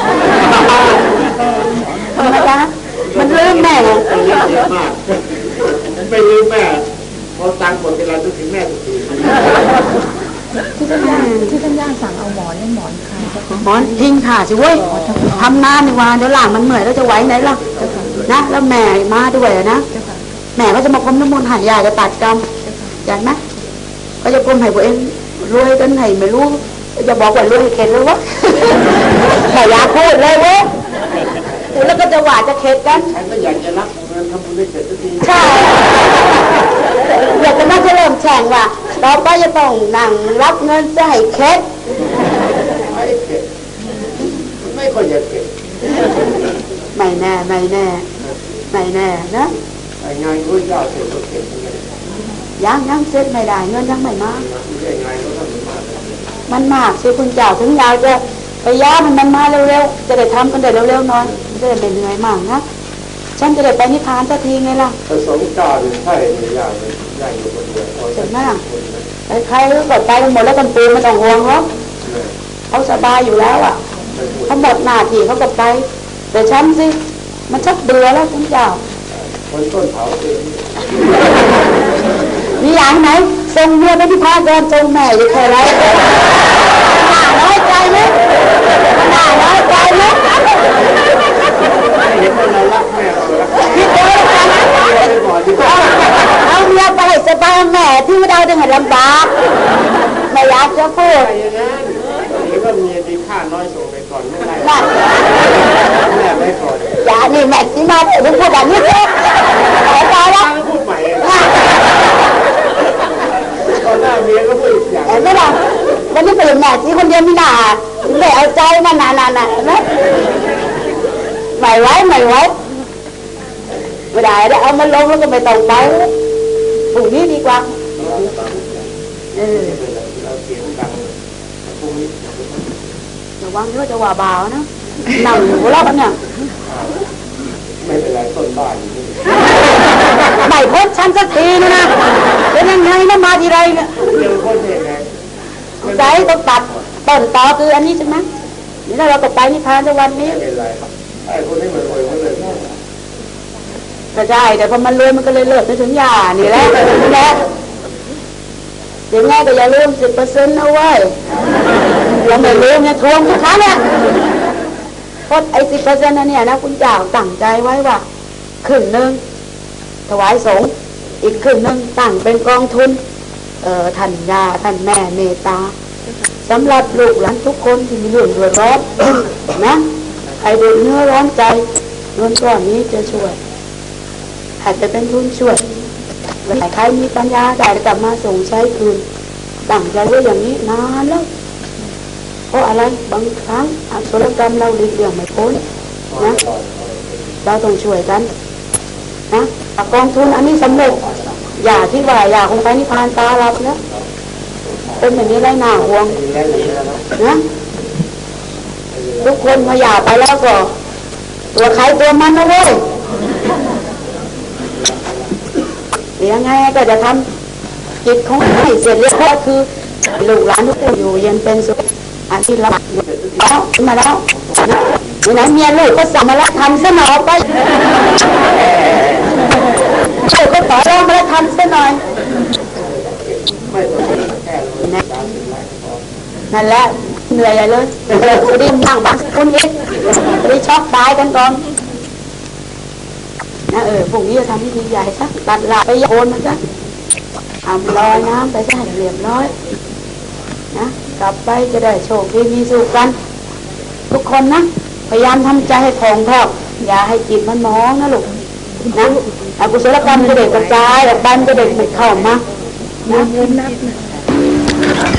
ทำไมจ๊ะมันเริ่มแม่ไม่ลืมแม่พอตังค์หมดเวลาจะถึงแม่ทุกทีที่ท่านย่าที่ท่านย่าสั่งเอาหมอนนี่หมอนค่ะหมอนทิ้งค่ะสิเว้ยทำงานในวานเดี๋ยวหลังมันเหนื่อยแล้วจะไหวไหนล่ะนะแล้วแม่มาด้วยนะแม่ก็จะมาพรมน้ำมนต์หายาจะตัดกรรมใช่ไหมก็จะพรมให้ตัวเองรวยกันให้ไม่รู้ จะบอกว่ารวยให้เข็ดแล้ววะแต่อยากพูดเลยเว้ยพูดแล้วก็จะหวาดจะเข็ดกันฉันก็อยากจะรับเงินทำบุญให้เสร็จสักทีใช่อยากจะมาจะเริ่มแข่งว่าต่อไปจะต้องนั่งรับเงินจะให้เข็ดไม่เข็ดไม่ค่อยอยากเข็ดไม่แน่ไม่แน่ไม่แน่นะไอ้งานก็ยากเสร็จก็เข็ดเหมือนกันยังยังเสร็จไม่ได้เงินยังไม่มาไอ้งานก็ทำ มากมันมากสิคุณเจ้าถึงยาวจะไปย้ามันมันมาเร็วๆจะได้ทำกันได้เร็วๆหนอนจะได้ไม่เหนื่อยมากนะฉันจะได้ไปนิพพานสักทีไงล่ะผสมกาเป็นไข่ในยากเลยยากอยู่คนเดียวพอเสร็จะจไหมล่ะคนนะใครๆก็ไปกันหมดแล้วกันปูไม่ต้องห่วงหรอกเขาสบายอยู่แล้วอะไม่พูดเขาหมดหน้าที่เขาก็ไป แต่ฉันสิมันชักเบื่อแล้วคุณเจ้าคนต้นเผาเองมีอย่างไหนส่งเมียไปที่พานเดินส่งแม่อยู่แค่ไรน่าน้อยใจไหมน่าน้อยใจไหม เห็นว่าเรารักแม่เรารัก คิดดูแล้วกัน ไม่พอที่ เอาเอาเมียไปให้สบาย แม่ที่เราได้เห็นลำบากไม่อยากจะพูดไปอย่างนั้นหรือว่าเมียดีค่าน้อยส่งไปก่อนไม่ได้แม่ไม่ก่อนอย่านี่แม่ที่มาถึงพูดแบบนี้เลยขอตายแล้วพูดใหม่ตอนหน้าเมียก็พูดอีกอย่างเห็นไหมล่ะวันนี้เป็นแม่ที่คนเดียวไม่น่าไม่เอาใจมันนานๆนะไหมไม่ไหวไม่ไหวไม่ได้แล้วเอามันลงแล้วก็ไม่ต้องไป พรุ่งนี้ดีกว่าเออเราเสียงดังพรุ่งนี้ระวังด้วยจะว่าบ่าวนะนั่งอยู่รอบเนี่ยไม่เป็นไรต้นบ้านอยู่นี่ไม่พบฉันสักทีนะนะเป็นยังไงนะมาทีไรเนี่ยเรื่องคนเนี่ยไงใจต้องตัดต้นตอคืออันนี้ใช่ไหมนี่แล้วเราก็ไปนิพพานในวันนี้ไม่เป็นไรไอ้คนนี้มันรวยมันเลย ก็ใช่แต่พอมันรวยมันก็เลยเลิกไปถึงหย่านี่แหละนี่แหละเดี๋ยวแม่ก็อย่าลืมสิบเปอร์เซ็นต์นะเว้ยเราไม่ลืมเนี่ยทวงทุกครั้งเนี่ยเพราะไอ้สิบเปอร์เซ็นต์นั่นเนี่ยนะคุณเจ้าตั้งใจไว้ว่าครึ่งหนึ่งถวายสงฆ์อีกครึ่งหนึ่งตั้งเป็นกองทุน เอ่อท่านยาท่านแม่เมตตาสำหรับลูกหลานทุกคนที่มีเรื่องเดือดร้อนนะใครเดือดเนื้อร้อนใจเงินก้อนนี้จะช่วย อาจจะเป็นทุนช่วยและใครมีปัญญาได้กลับมาส่งใช้คืนตั้งใจไว้อย่างนี้นานแล้วเพราะอะไรบางครั้งอสุรกรรมเราหลีกเลี่ยงไม่พ้นนะเราต้องช่วยกันนะกองทุนอันนี้สำเร็จอย่าที่ว่าอย่าคงไปนิพพานตาเรานะเป็นแบบนี้ไรหน้าห่วงนะทุกคนพออย่าไปแล้วก็ตัวใครตัวมันนะเว้ยเดี๋ ยวยังไงก็จะทำจิตของให้เสร็จเรียบร้อยคือลูกหลานทุกคนอยู่เย็นเป็นสุขอาชีพละแล้วมาแล้วนะไหนเมียลูกก็สั่งมาแล้วทำซะหน่อยไปเออก็ต่อรองมาแล้วทำซะหน่อยนั่นแหละเหนื่อยใหญ่เลยจะได้นั่งบางคนอีกจะได้ช็อกตายกันก่อน นะเออพรุ่งนี้จะทำพิธีใหญ่สักตัดลาไปโยนมันซะทำลอยน้ำไปซะให้เรียบร้อยนะกลับไปจะได้โชคดีมีสุขกัน ทุกคนนะพยายามทำใจให้ผ่องแผ้วอย่าให้จิตมันมองนะลูกนะอกุศลกรรมจะเด็กกระจายออกไปมันจะเด็กไม่เข้ามานะ